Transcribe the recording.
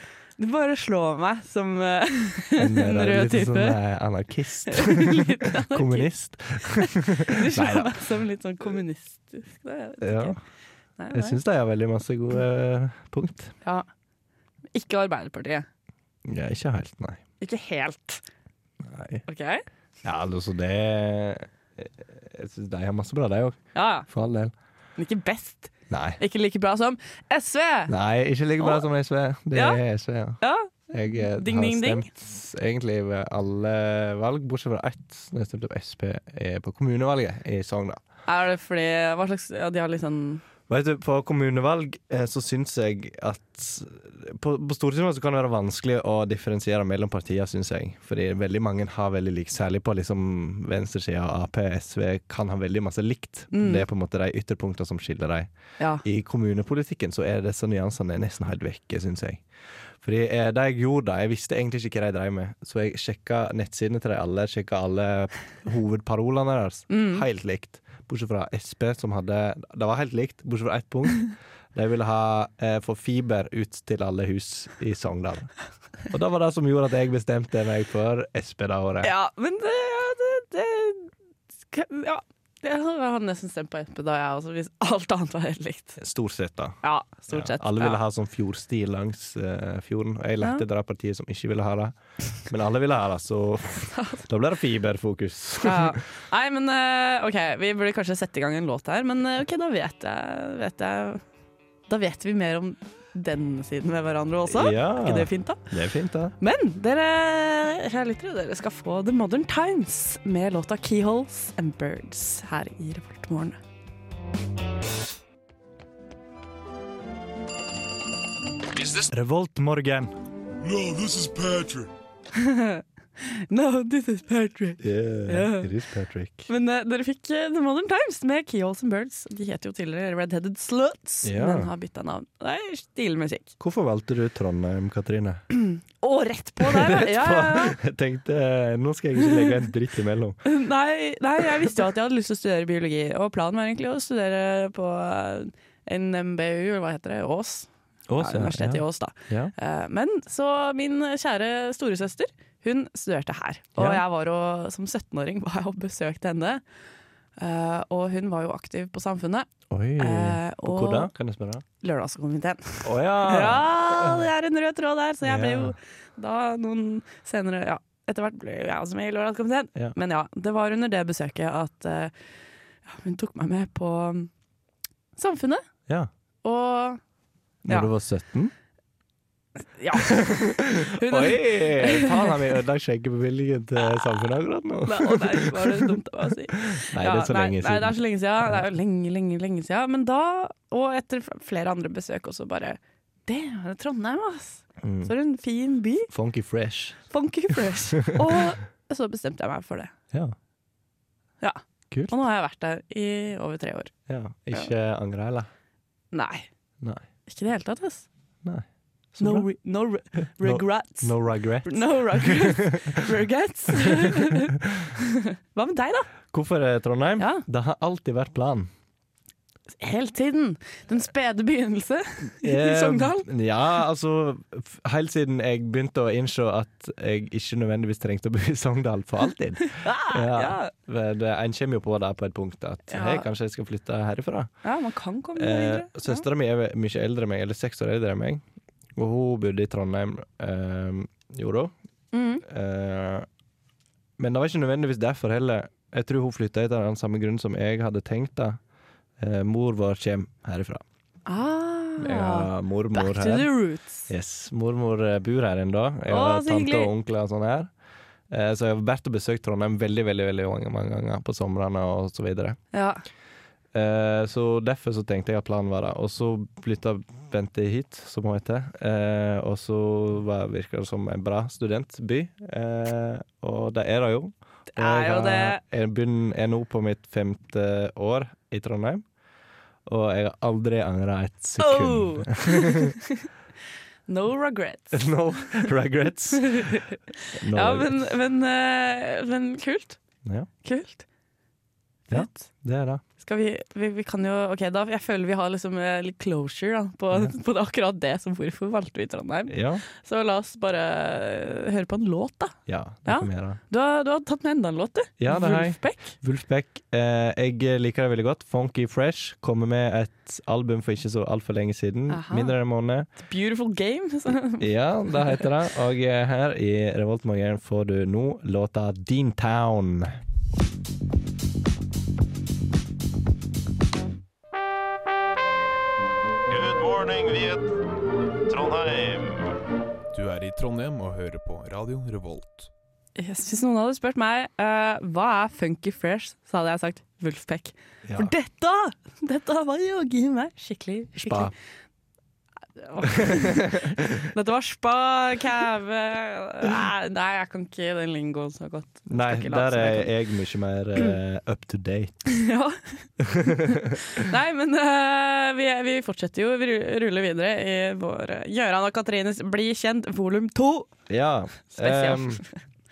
Det bare slår meg som eh, En En mer rød litt type. sånn eh, anarkist. litt Kommunist. Det slår Neida. meg som litt sånn kommunistisk. Det, jeg vet Ja. ikke. Nei, Jeg nei. syns de har veldig masse gode eh, punkt. Ja. Ikke Arbeiderpartiet. Ja, ikke helt, nei. Ikke helt, nei. OK? Ja, Ja, altså det eh, Jeg syns de har masse bra, de òg. ja. For all del. Men ikke best. Nei. Ikke like bra som SV! Nei, ikke like bra som SV. Det Ja. er SV, ja. Ja. Jeg eh, Ding, har ding, ding. stemt egentlig ved alle valg, bortsett fra ett, når jeg stemte på Sp eh, på kommunevalget i Sogn. da. Er det fordi Hva slags Ja, de har litt sånn Vet du, På kommunevalg eh, så syns jeg at På, på stortingsvalg så kan det være vanskelig å differensiere mellom partier, syns jeg. Fordi veldig mange har veldig likt, særlig på liksom venstresida, Ap, SV, kan ha veldig masse likt. Mm. Det er på en måte de ytterpunktene som skiller dem. Ja. I kommunepolitikken så er disse nyansene nesten helt vekke, syns jeg. Fordi eh, det jeg gjorde da, jeg visste egentlig ikke hva de drev med, så jeg sjekka nettsidene til de alle, sjekka alle hovedparolene deres. Helt likt. Bortsett fra SP, som hadde Det var helt likt, bortsett fra ett punkt. De ville ha eh, få fiber ut til alle hus i Sogndal. Og det var det som gjorde at jeg bestemte meg for SP det året. Ja, men det, ja, det, det Ja. Jeg hadde nesten stemt på Espe da, jeg også, hvis alt annet var helt likt. Stort sett, da. Ja, stort sett. Ja, alle ville ja. ha sånn fjordsti langs eh, fjorden. Og jeg lette etter det partiet som ikke ville ha det. Men alle ville ha det, så da ble det fiberfokus. Ja. Nei, men eh, OK, vi burde kanskje sette i gang en låt her, men eh, OK, da vet jeg, vet jeg Da vet vi mer om denne siden ved hverandre også. Ja. Er ikke det fint, da? Det er fint, da. Men dere, kjære lyttere, dere skal få The Modern Times med låta 'Keyholes and Birds' her i Revoltmorgen. Revoltmorgen. No, this is Patrick. Yeah, it is Patrick. Men eh, dere fikk eh, The Modern Times med Keyholes and Birds. De het jo tidligere Redheaded Sluts, Ja. men har bytta navn. Det er stilig musikk. Hvorfor valgte du Trondheim, Katrine? Å, rett på der! ja. ja, ja, ja. Jeg tenkte eh, nå skal jeg ikke legge en dritt imellom. Nei, nei, jeg visste jo at jeg hadde lyst til å studere biologi, og planen var egentlig å studere på eh, NMBU, eller hva heter det, Ås. Ja, Universitetet i Ås, da. Ja. Eh, Men så min kjære storesøster, hun studerte her. Og Ja. jeg var og, som 17-åring var jeg og besøkte henne. Eh, og hun var jo aktiv på Samfunnet. Oi. Eh, På og hvor da, kan jeg spørre? Lørdagskomiteen. Å ja. Ja, det er en rød tråd der! Så jeg ble jo Ja. da noen senere Ja, etter hvert ble jo jeg også med i Lørdagskomiteen. Ja. Men ja, det var under det besøket at eh, ja, hun tok meg med på mm, Samfunnet. Ja. Og Når Ja. du var 17? ja. Hun, Oi! Faen, har vi ødelagt skjeggebevilgningen til samfunnet akkurat nå? Nei, å nei, var det dumt av meg å si. Nei, det er så Ja, lenge Nei, det er siden. så lenge siden. Det er jo lenge, lenge, lenge siden. Men da, og etter f- flere andre besøk også, bare Det er Trondheim, ass! Mm. For en fin by. Funky fresh. Funky fresh. og så bestemte jeg meg for det. Ja. Ja. Kult. Og nå har jeg vært der i over tre år. ja. Ikke angre, eller? Nei, Nei. ikke i det hele tatt, ass. Nei. Så No, bra. re no re regrets. no regret. No regrets. regrets. Hva med deg, da? Hvorfor eh, Trondheim? Ja. Det har alltid vært planen. helt siden den spede begynnelse i Sogndal. Eh, Ja, altså f- Helt siden jeg begynte å innse at jeg ikke nødvendigvis trengte å bo i Sogndal for alltid. Ah, ja. Vel, det- En kommer jo på det på et punkt at Ja. hei, kanskje jeg skal flytte herifra. Ja, man kan komme Eh, videre. Ja. Søstera mi er mye eldre enn meg, eller seks år eldre enn meg, og hun bodde i Trondheim, eh, gjorde hun. Mhm. Eh, men det var ikke nødvendigvis derfor heller. Jeg tror hun flytta etter den samme grunn som jeg hadde tenkt. da. Eh, mor vår kommer herifra. Jeg Ah, har back mormor to the her. roots. Yes, Mormor eh, bor her ennå. Jeg Å, har så tante hyggelig. og onkler og sånn her. Eh, så jeg har vært og besøkt Trondheim veldig veldig, veldig mange, mange ganger på somrene og så videre. Ja. Eh, så derfor så tenkte jeg at planen var det. Og så flytta Bente hit, som hun heter. Eh, og så var- virka det som en bra studentby. Eh, og det er det jo. Det er jo Og det. Jeg, har- jeg begynner, er nå på mitt femte år i Trondheim, og jeg har aldri angra et sekund. Oh. no regrets. No regrets. No Ja, regrets. men, men, eh, men kult. Ja, Kult. Ja. Fett. det er det. Skal vi, vi, vi kan jo Ok, da jeg føler vi har liksom eh, litt closure da, på, på det, akkurat det. Så hvorfor valgte vi Trondheim? Ja, Så la oss bare eh, høre på en låt, da. ja det Ja. kan vi gjøre. Du har, du har tatt med enda en låt, du. Ja, det har jeg. Wolfpack. Wolfpack. Eh, jeg liker det veldig godt. Funky Fresh kommer med et album for ikke så altfor lenge siden. Aha. Mindre enn en måned. It's a Beautiful game. Så- Ja, det heter det. Og eh, her i Revoltmorgen får du nå låta Dean Town. Good morning, Viet. Trondheim. Du er i Trondheim og hører på Radio Revolt. Yes, hvis noen hadde spurt meg eh, hva er funky fresh, så hadde jeg sagt Wolfpack. Ja. For dette Dette var jaggu meg skikkelig, skikkelig Spa. Dette var spa, kæve Nei, nei, jeg kan ikke den lingoen så godt. Nei, Skal ikke late der som er jeg jeg mye mer eh, up to date. Ja. nei, men eh, vi, vi fortsetter jo. Vi ru- ruller videre i vår eh, Gøran og Katrines Bli kjent volum to. Ja. Spesial. ehm,